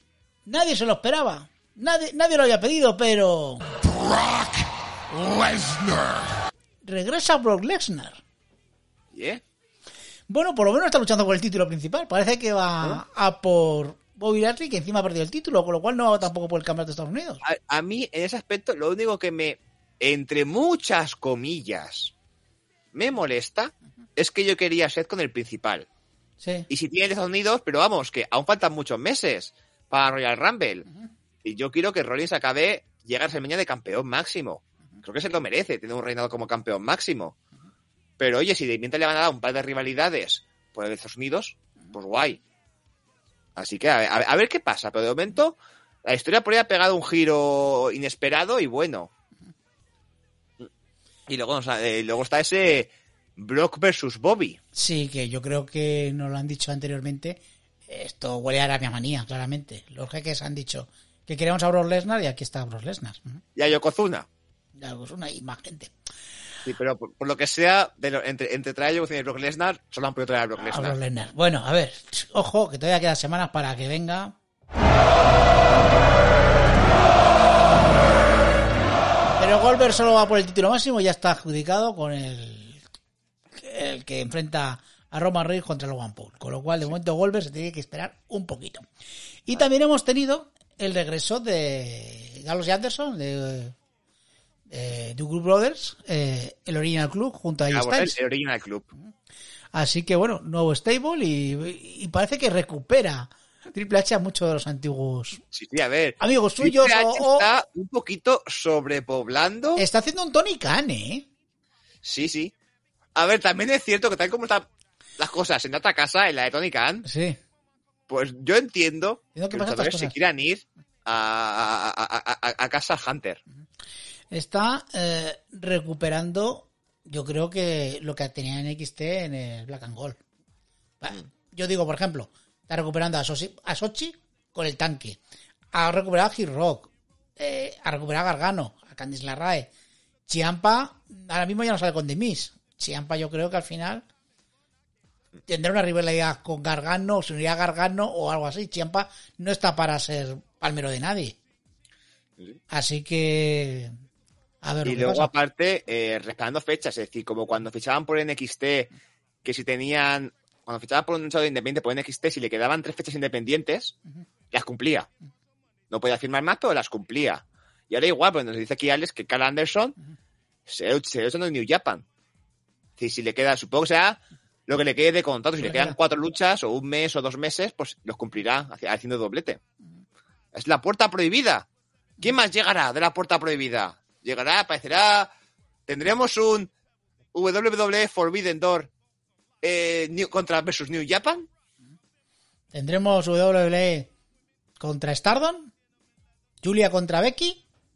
Nadie se lo esperaba. Nadie, nadie lo había pedido, pero Lesnar. regresa Brock Lesnar. ¿Y eh? Bueno, por lo menos está luchando por el título principal. Parece que va a por Bobby Lashley, que encima ha perdido el título, con lo cual no va tampoco por el campeonato de Estados Unidos. A, a mí, en ese aspecto, lo único que me. Entre muchas comillas. Me molesta. Es que yo quería ser con el principal. Sí. Y si tiene Estados Unidos, pero vamos, que aún faltan muchos meses para Royal Rumble. Y yo quiero que Rollins acabe, llegue a WrestleMania de campeón máximo. Creo que se lo merece, tener un reinado como campeón máximo. Pero oye, si de mientras le van a dar un par de rivalidades por el de Estados Unidos, pues guay. Así que a ver, a ver- a ver qué pasa. Pero de momento, la historia por ahí ha pegado un giro inesperado y bueno. Y luego, o sea, eh, luego está ese Brock versus Bobby. Sí, que yo creo que nos lo han dicho anteriormente. Esto huele a Arabia manía, claramente. Los jeques han dicho que queremos a Brock Lesnar y aquí está Brock Lesnar. Y a Yokozuna. Ya, pues una y más gente. Sí, pero por, por lo que sea, de lo- entre, entre traer a Yokozuna y Brock Lesnar, solo han podido traer a Brock A Brock Lesnar. Lesnar. Bueno, a ver, ojo, que todavía quedan semanas para que venga. Pero Goldberg solo va por el título máximo y ya está adjudicado con el, el que enfrenta a Roman Reigns contra Logan Paul. Con lo cual, de momento, Goldberg se tiene que esperar un poquito. Y también hemos tenido el regreso de Gallows y Anderson, de, de The Good Brothers, eh, el Original Club, junto a Ah, bueno, el, el Original Club. Así que bueno, nuevo stable y, y parece que recupera Triple H a muchos de los antiguos Sí, sí, a ver. amigos suyos Triple H o- está un poquito sobrepoblando. está haciendo un Tony Khan, ¿eh? Sí, sí. A ver, también es cierto que tal como están las cosas en otra casa, en la de Tony Khan, Sí. pues yo entiendo Entiendo que los luchadores se cosas. quieran ir a, a- a- a- casa Hunter. Está eh, recuperando, yo creo que lo que tenía en XT en el Black and Gold. Va, Yo digo, por ejemplo, está recuperando a, Sochi, a Sochi con el tanque. Ha recuperado a Hit Rock. eh, ha recuperado a Gargano, a Candice Larrae. Chiampa, ahora mismo ya no sale con Demis. Chiampa yo creo que al final tendrá una rivalidad con Gargano, se unirá a Gargano o algo así. Chiampa no está para ser palmero de nadie. Así que... A ver, Y luego, pasa. aparte, eh, respetando fechas, es decir, como cuando fichaban por NXT, que si tenían. Cuando fichaban por un luchador independiente por NXT, si le quedaban tres fechas independientes, las cumplía. No podía firmar más, pero las cumplía. Y ahora igual, pues nos dice aquí Alex que Carl Anderson se, se lo echan en New Japan. Si, si le queda, supongo que será lo que le quede de contrato. Si le quedan cuatro luchas o un mes o dos meses, pues los cumplirá haci- haciendo doblete. Es la puerta prohibida. ¿Quién más llegará de la puerta prohibida? Llegará, aparecerá. Tendremos un WWE Forbidden Door eh, New- contra versus New Japan. Tendremos WWE contra Stardom, Julia contra Becky.